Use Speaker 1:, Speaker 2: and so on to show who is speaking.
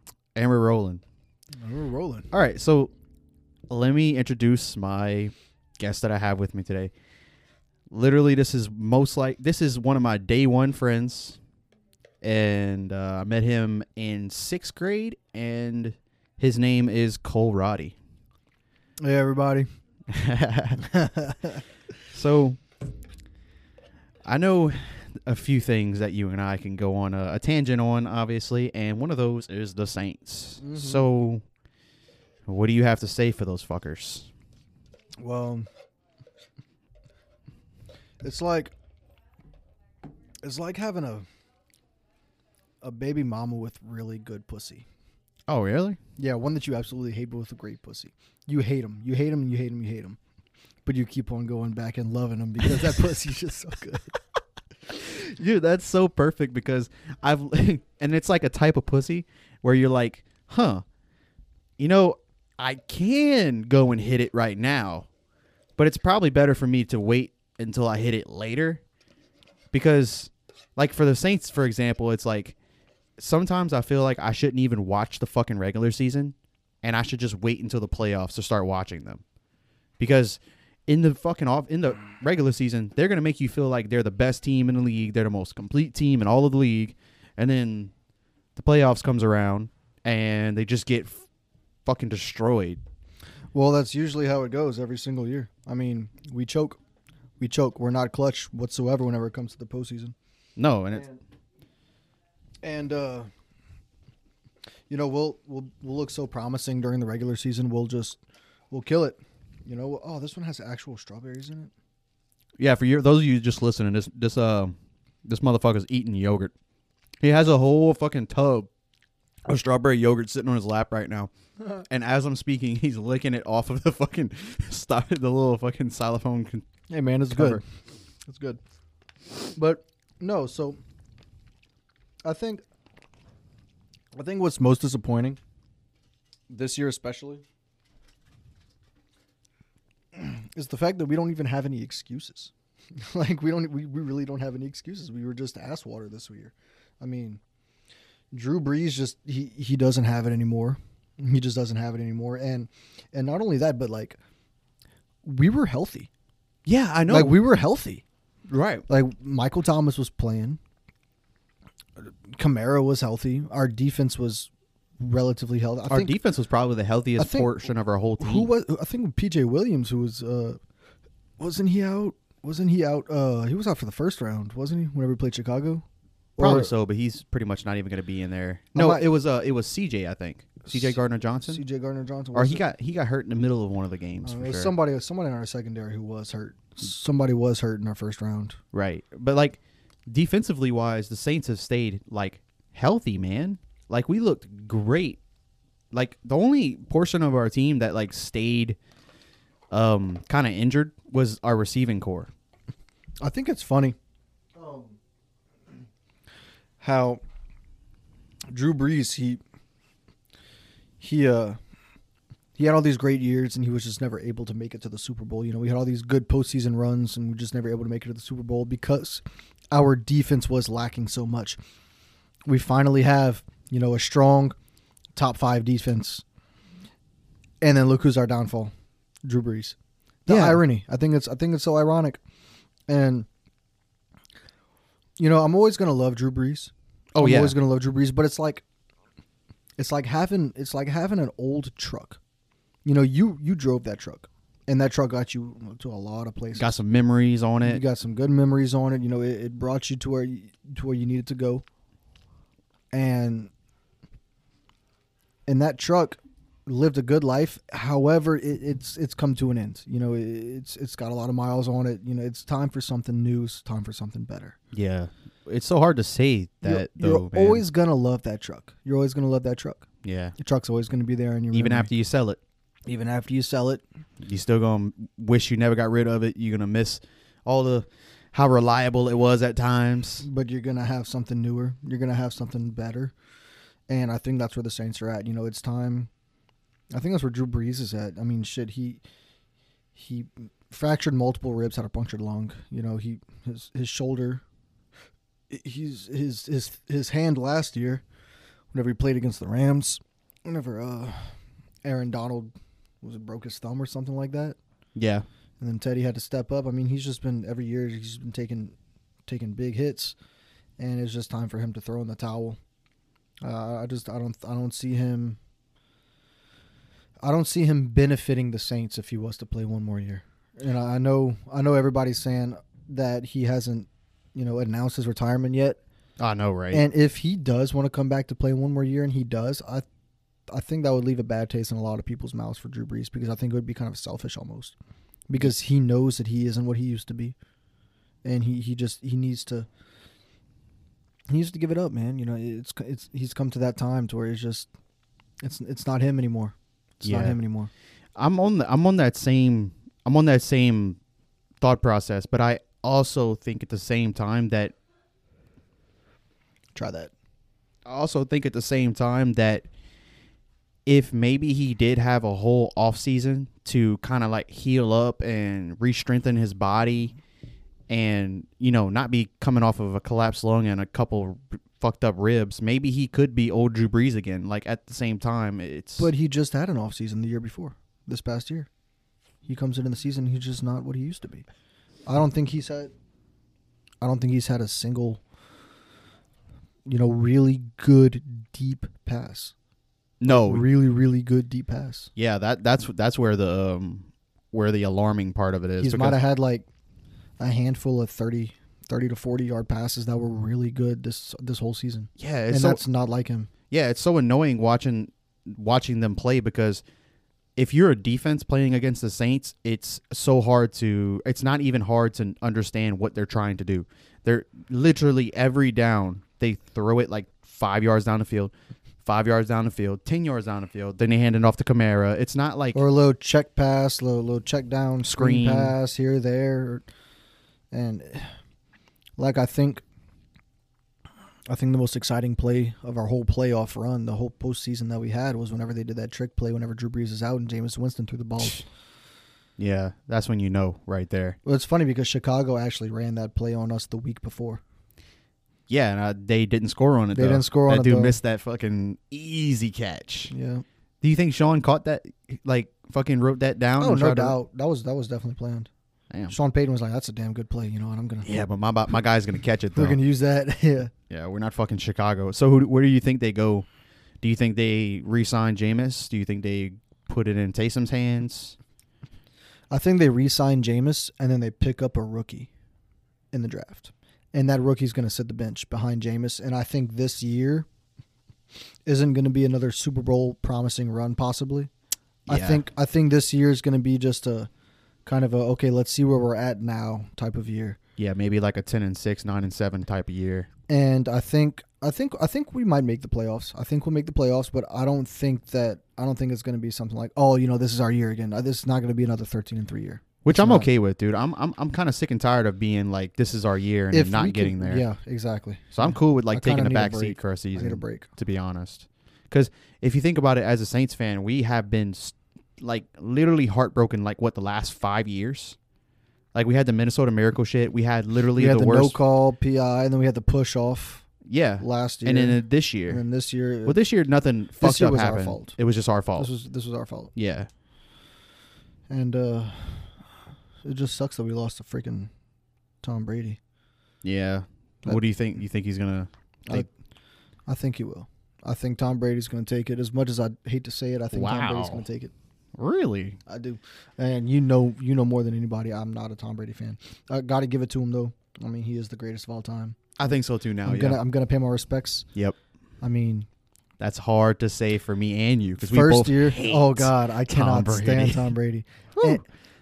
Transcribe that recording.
Speaker 1: And we're rolling.
Speaker 2: We're rolling.
Speaker 1: All right. So let me introduce my guest that I have with me today. Literally, this is most like this is one of my day one friends, and uh, I met him in sixth grade, and his name is Cole Roddy.
Speaker 2: Hey everybody.
Speaker 1: so I know a few things that you and I can go on a, a tangent on, obviously, and one of those is the Saints.
Speaker 2: Mhm.
Speaker 1: So, what do you have to say for those fuckers?
Speaker 2: Well, it's like it's like having a a baby mama with really good pussy.
Speaker 1: Oh, really?
Speaker 2: Yeah, one that you absolutely hate, but with a great pussy. You hate them. You hate them. You hate them. You hate them. But you keep on going back and loving them because that pussy's just so good.
Speaker 1: Dude, that's so perfect because I've and it's like a type of pussy where you're like, huh, you know, I can go and hit it right now, but it's probably better for me to wait until I hit it later. Because like for the Saints, for example, it's like sometimes I feel like I shouldn't even watch the fucking regular season and I should just wait until the playoffs to start watching them. Because in the fucking off in the regular season, they're gonna make you feel like they're the best team in the league, they're the most complete team in all of the league, and then the playoffs comes around and they just get f- fucking destroyed.
Speaker 2: Well, that's usually how it goes every single year. I mean, we choke. We choke. We're not clutch whatsoever whenever it comes to the postseason.
Speaker 1: No, and it's
Speaker 2: and uh you know we'll we'll we'll look so promising during the regular season we'll just we'll kill it you know oh this one has actual strawberries in it
Speaker 1: yeah. For your, those of you just listening, this this uh this motherfucker's eating yogurt. He has a whole fucking tub of strawberry yogurt sitting on his lap right now. And as I'm speaking, he's licking it off of the fucking stop the little fucking xylophone con-
Speaker 2: hey man it's
Speaker 1: Cover.
Speaker 2: good it's good but no so i think i think what's most disappointing this year especially is the fact that we don't even have any excuses like we don't we, we really don't have any excuses we were just ass water this year i mean drew brees just he he doesn't have it anymore he just doesn't have it anymore and and not only that but like we were healthy
Speaker 1: Yeah, I know.
Speaker 2: like we were healthy.
Speaker 1: right.
Speaker 2: Like Michael Thomas was playing. Camaro was healthy. Our defense was relatively healthy. I
Speaker 1: our
Speaker 2: think
Speaker 1: defense was probably the healthiest
Speaker 2: I think-
Speaker 1: portion of our whole team.
Speaker 2: who was I think PJ Williams who was uh wasn't he out? Wasn't he out uh he was out for the first round, wasn't he? Whenever he played Chicago?
Speaker 1: probably
Speaker 2: Or
Speaker 1: so, but he's pretty much not even going to be in there.
Speaker 2: I
Speaker 1: No,
Speaker 2: might-
Speaker 1: it was uh, it was CJ, I think.
Speaker 2: C-
Speaker 1: CJ Gardner Johnson,
Speaker 2: CJ Gardner Johnson Uh,
Speaker 1: or he got he got hurt in the middle of one of the games. for sure.
Speaker 2: somebody somebody in our secondary who was hurt. Somebody was hurt in our first round.
Speaker 1: Right. But like defensively wise, the Saints have stayed like healthy, man. Like we looked great. Like the only portion of our team that like stayed um kind of injured was our receiving core.
Speaker 2: I think it's funny how Drew Brees he he uh he had all these great years and he was just never able to make it to the Super Bowl. You know, we had all these good postseason runs and we just never able to make it to the Super Bowl because our defense was lacking so much. We finally have, you know, a strong top five defense. And then look who's our downfall. Drew Brees. The
Speaker 1: Yeah.
Speaker 2: irony. I think it's I think it's so ironic. And you know, I'm always gonna love Drew Brees.
Speaker 1: Oh,
Speaker 2: I'm
Speaker 1: yeah.
Speaker 2: always gonna love Drew Brees, but it's like it's like having it's like having an old truck. You know, you you drove that truck, and that truck got you to a lot of places.
Speaker 1: Got some memories on
Speaker 2: you
Speaker 1: it.
Speaker 2: got some good memories on it. You know, it, it brought you to where you, to where you needed to go, and and that truck lived a good life. However, it, it's it's come to an end. You know, it, it's it's got a lot of miles on it. You know, it's time for something new. It's time for something better
Speaker 1: yeah. It's so hard to say that
Speaker 2: you're,
Speaker 1: though.
Speaker 2: you're
Speaker 1: man.
Speaker 2: always gonna love that truck. You're always gonna love that truck.
Speaker 1: yeah.
Speaker 2: Your truck's always gonna be there in your
Speaker 1: Even
Speaker 2: memory.
Speaker 1: after you sell it,
Speaker 2: even after you sell it.
Speaker 1: you still going to wish you never got rid of it. You're going to miss all the how reliable it was at times.
Speaker 2: But you're gonna have something newer. You're gonna have something better, and I think that's where the Saints are at. You know, it's time. I think that's where Drew Brees is at. I mean, shit, he he fractured multiple ribs, had a punctured lung. You know, he his his shoulder. He's his his his hand last year whenever he played against the Rams, whenever uh, Aaron Donald was it broke his thumb or something like that,
Speaker 1: Yeah.
Speaker 2: and then Teddy had to step up. I mean, he's just been every year he's been taking taking big hits, and it's just time for him to throw in the towel. Uh, I just I don't I don't see him. I don't see him benefiting the Saints if he was to play one more year. And I I know I know everybody's saying that he hasn't, you know, announced his retirement yet.
Speaker 1: I know, right?
Speaker 2: And if he does want to come back to play one more year, and he does, I, I think that would leave a bad taste in a lot of people's mouths for Drew Brees because I think it would be kind of selfish almost, because he knows that he isn't what he used to be, and he he just he needs to. He needs to give it up, man. You know, it's it's he's come to that time to where it's just, it's it's not him anymore. It's not
Speaker 1: Yeah.
Speaker 2: him anymore.
Speaker 1: I'm on the, I'm on that same I'm on that same thought process, but I also think at the same time that
Speaker 2: Try that.
Speaker 1: I also think at the same time that if maybe he did have a whole offseason to kind of like heal up and re-strengthen his body and you know not be coming off of a collapsed lung and a couple r- fucked up ribs maybe he could be old drew brees again like at the same time it's
Speaker 2: But he just had an off season the year before, this past year. He comes into the season, he's just not what he used to be. I don't think he's had. I don't think he's had a single, you know, really good deep pass.
Speaker 1: no
Speaker 2: Really, really good deep pass.
Speaker 1: yeah that that's that's where the um where the alarming part of it is
Speaker 2: He's
Speaker 1: because-
Speaker 2: might have had like a handful of 30, 30 to forty yard passes that were really good this this whole season,
Speaker 1: yeah
Speaker 2: and
Speaker 1: it's so,
Speaker 2: that's not like him.
Speaker 1: yeah, it's so annoying watching watching them play because if you're a defense playing against the Saints, it's so hard to it's not even hard to understand what they're trying to do. They're literally every down, they throw it like 5 yards down the field, 5 yards down the field, 10 yards down the field, then they hand it off to Kamara. It's not like
Speaker 2: or a little check pass, little little check down screen,
Speaker 1: Screen.
Speaker 2: pass here there, and like I think, I think the most exciting play of our whole playoff run, the whole postseason that we had, was whenever they did that trick play, whenever Drew Brees is out and Jameis Winston threw the ball.
Speaker 1: yeah, that's when you know right there.
Speaker 2: well, it's funny because Chicago actually ran that play on us the week before.
Speaker 1: Yeah, and uh they didn't score on it.
Speaker 2: They
Speaker 1: though.
Speaker 2: didn't score on
Speaker 1: that
Speaker 2: it,
Speaker 1: dude
Speaker 2: though.
Speaker 1: missed that fucking easy catch.
Speaker 2: Yeah.
Speaker 1: Do you think Sean caught that? Like fucking wrote that down?
Speaker 2: Oh
Speaker 1: and
Speaker 2: no
Speaker 1: tried to-
Speaker 2: doubt that was that was definitely planned.
Speaker 1: Damn.
Speaker 2: Sean Payton was like, "That's a damn good play," you know, and I'm gonna
Speaker 1: Yeah, but my bu- my guy's gonna catch it though.
Speaker 2: we're gonna use that. yeah.
Speaker 1: yeah, we're not fucking Chicago. So who, where do you think they go? Do you think they re-sign Jameis? Do you think they put it in Taysom's hands?
Speaker 2: I think they re-sign Jameis and then they pick up a rookie in the draft. And that rookie's going to sit the bench behind Jameis. And I think this year isn't going to be another Super Bowl promising run, possibly. I
Speaker 1: Yeah.
Speaker 2: think I think this year is going to be just a kind of a okay, let's see where we're at now type of year.
Speaker 1: Yeah, maybe like a ten and six, nine and seven type of year.
Speaker 2: And I think I think I think we might make the playoffs. I think we'll make the playoffs, but I don't think that I don't think it's going to be something like, oh, you know, this is our year again. Uh, This is not going to be another thirteen and three year.
Speaker 1: Which
Speaker 2: It's
Speaker 1: I'm
Speaker 2: not-
Speaker 1: okay with, dude. I'm I'm I'm kind of sick and tired of being like this is our year and then
Speaker 2: we
Speaker 1: not
Speaker 2: can-
Speaker 1: getting there.
Speaker 2: yeah, exactly.
Speaker 1: So I'm cool with like
Speaker 2: I kinda
Speaker 1: taking a
Speaker 2: need a
Speaker 1: back seat
Speaker 2: break.
Speaker 1: for a
Speaker 2: I need a
Speaker 1: season,
Speaker 2: break.
Speaker 1: to be honest. Because if you think about it, as a Saints fan, we have been s- like literally heartbroken. Like what the last five years. Like we had the Minnesota Miracle shit. We had literally
Speaker 2: We had
Speaker 1: the,
Speaker 2: the,
Speaker 1: worst
Speaker 2: no call PI, and then we had the push off
Speaker 1: Yeah,
Speaker 2: last year,
Speaker 1: and then uh, this
Speaker 2: and
Speaker 1: year.
Speaker 2: then this year,
Speaker 1: Well, this year nothing fucked
Speaker 2: year
Speaker 1: up
Speaker 2: was our
Speaker 1: happened.
Speaker 2: fault.
Speaker 1: It was just our fault.
Speaker 2: this was this was our fault,
Speaker 1: yeah,
Speaker 2: and uh, it just sucks that we lost to freaking Tom Brady.
Speaker 1: yeah.
Speaker 2: That-
Speaker 1: what do you think? You think he's gonna? Like-
Speaker 2: I think he will. I think Tom Brady's going to take it. As much as I hate to say it, I think Tom Brady's
Speaker 1: Wow.
Speaker 2: going to take it.
Speaker 1: Really?
Speaker 2: I do, and you know, you know more than anybody. I'm not a Tom Brady fan. I got to give it to him though. I mean, he is the greatest of all time.
Speaker 1: I think so too. Now,
Speaker 2: I'm
Speaker 1: Oh, yeah.
Speaker 2: gonna, I'm gonna pay my respects.
Speaker 1: Yep.
Speaker 2: I mean,
Speaker 1: That's hard to say for me and you because we
Speaker 2: first
Speaker 1: both
Speaker 2: year.
Speaker 1: hate
Speaker 2: Oh God, I
Speaker 1: Tom
Speaker 2: cannot
Speaker 1: Brady.
Speaker 2: stand Tom Brady. and,